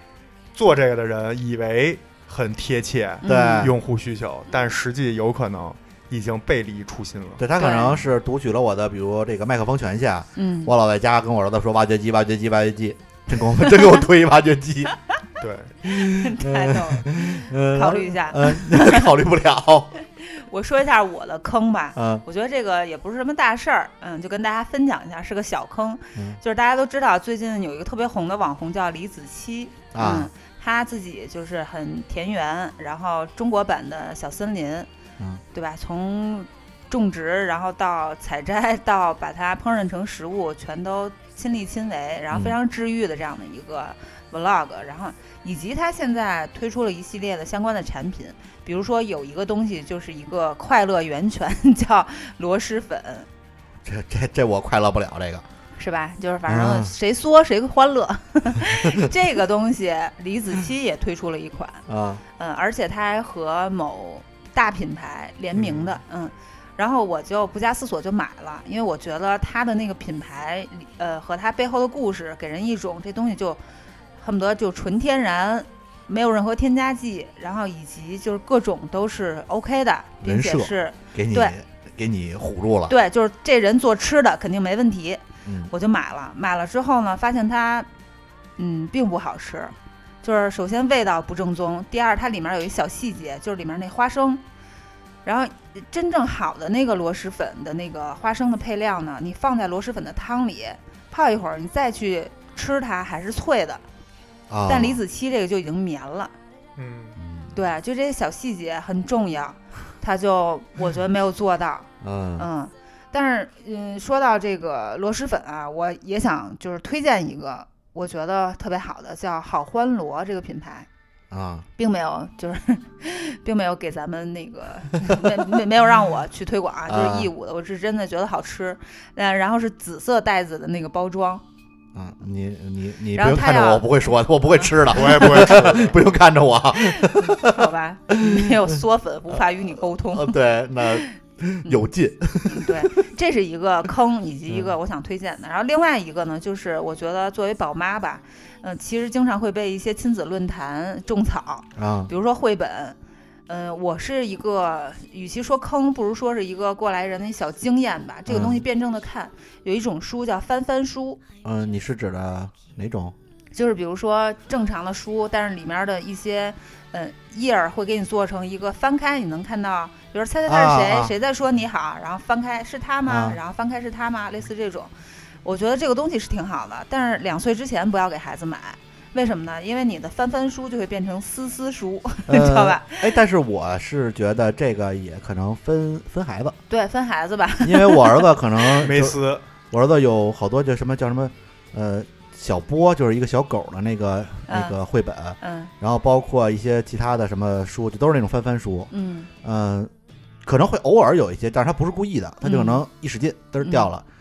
做这个的人以为很贴切嗯对用户需求，但实际有可能已经背离初心了。对他可能是读取了我的，比如这个麦克风权限，嗯，我老在家跟我儿子说挖掘机，挖掘机，挖掘机。真给我 真给我推挖掘机，对， 太逗了。嗯，考虑一下嗯， 考虑不了，我说一下我的坑吧，嗯我觉得这个也不是什么大事儿，嗯，就跟大家分享一下，是个小坑。嗯就是大家都知道，最近有一个特别红的网红叫李子柒，啊嗯，她自己就是很田园，然后中国版的小森林，嗯对吧？从种植，然后到采摘，到把它烹饪成食物，全都亲力亲为，然后非嗯常治愈的这样的一个 vlog，、然后以及她现在推出了一系列的相关的产品，比如说有一个东西就是一个快乐源泉，叫螺蛳粉，这这这我快乐不了这个，是吧？就是反正啊谁作谁欢乐。 这个东西李子柒也推出了一款，啊，嗯，而且它还和某大品牌联名的，嗯。然后我就不加思索就买了，因为我觉得它的那个品牌，呃，和它背后的故事，给人一种这东西就恨不得就纯天然，没有任何添加剂，然后以及就是各种都是 OK 的，并人且设是给你对给你唬住了，对，就是这人做吃的肯定没问题，嗯我就买了。买了之后呢，发现它，嗯，并不好吃。就是首先味道不正宗，第二它里面有一小细节，就是里面那花生。然后真正好的那个螺蛳粉的那个花生的配料呢，你放在螺蛳粉的汤里泡一会儿，你再去吃它还是脆的。啊，但李子柒这个就已经绵了， 嗯，嗯对，就这些小细节很重要，他就我觉得没有做到。嗯嗯，但是嗯，说到这个螺蛳粉啊，我也想就是推荐一个我觉得特别好的，叫好欢螺这个品牌，啊，并没有就是 并没有给咱们那个 没没没有让我去推广啊，就是义啊务的，我是真的觉得好吃。嗯，然后是紫色袋子的那个包装，啊，你你你然不后用他看着要我，我不会说的，我不会吃的，我也不会吃。不用看着我。 好吧， 没有嗦粉，无法与你沟通。呃，对，那嗯有劲对，这是一个坑，以及一个我想推荐的。然后另外一个呢，就是我觉得作为宝妈吧，嗯、其实经常会被一些亲子论坛种草，啊比如说绘本。嗯、我是一个，与其说坑，不如说是一个过来人的小经验吧。这个东西嗯辩证的看，有一种书叫翻翻书，嗯，你是指的哪种？就是比如说正常的书，但是里面的一些，呃，页儿会给你做成一个翻开，你能看到，比如猜猜他是谁，啊啊谁在说你好，然后翻开是他吗？啊然后翻开是他吗？类似这种，我觉得这个东西是挺好的，但是两岁之前不要给孩子买，为什么呢？因为你的翻翻书就会变成撕撕书， 你知道吧？呃？哎，但是我是觉得这个也可能分分孩子，对，分孩子吧，因为我儿子可 能梅就斯，我儿子有好多就什么叫什么呃小波，就是一个小狗的那个那嗯个绘本，嗯然后包括一些其他的什么书，就都是那种翻翻书，嗯嗯，可能会偶尔有一些，但是他不是故意的，他就可嗯能一使劲嘚儿掉了。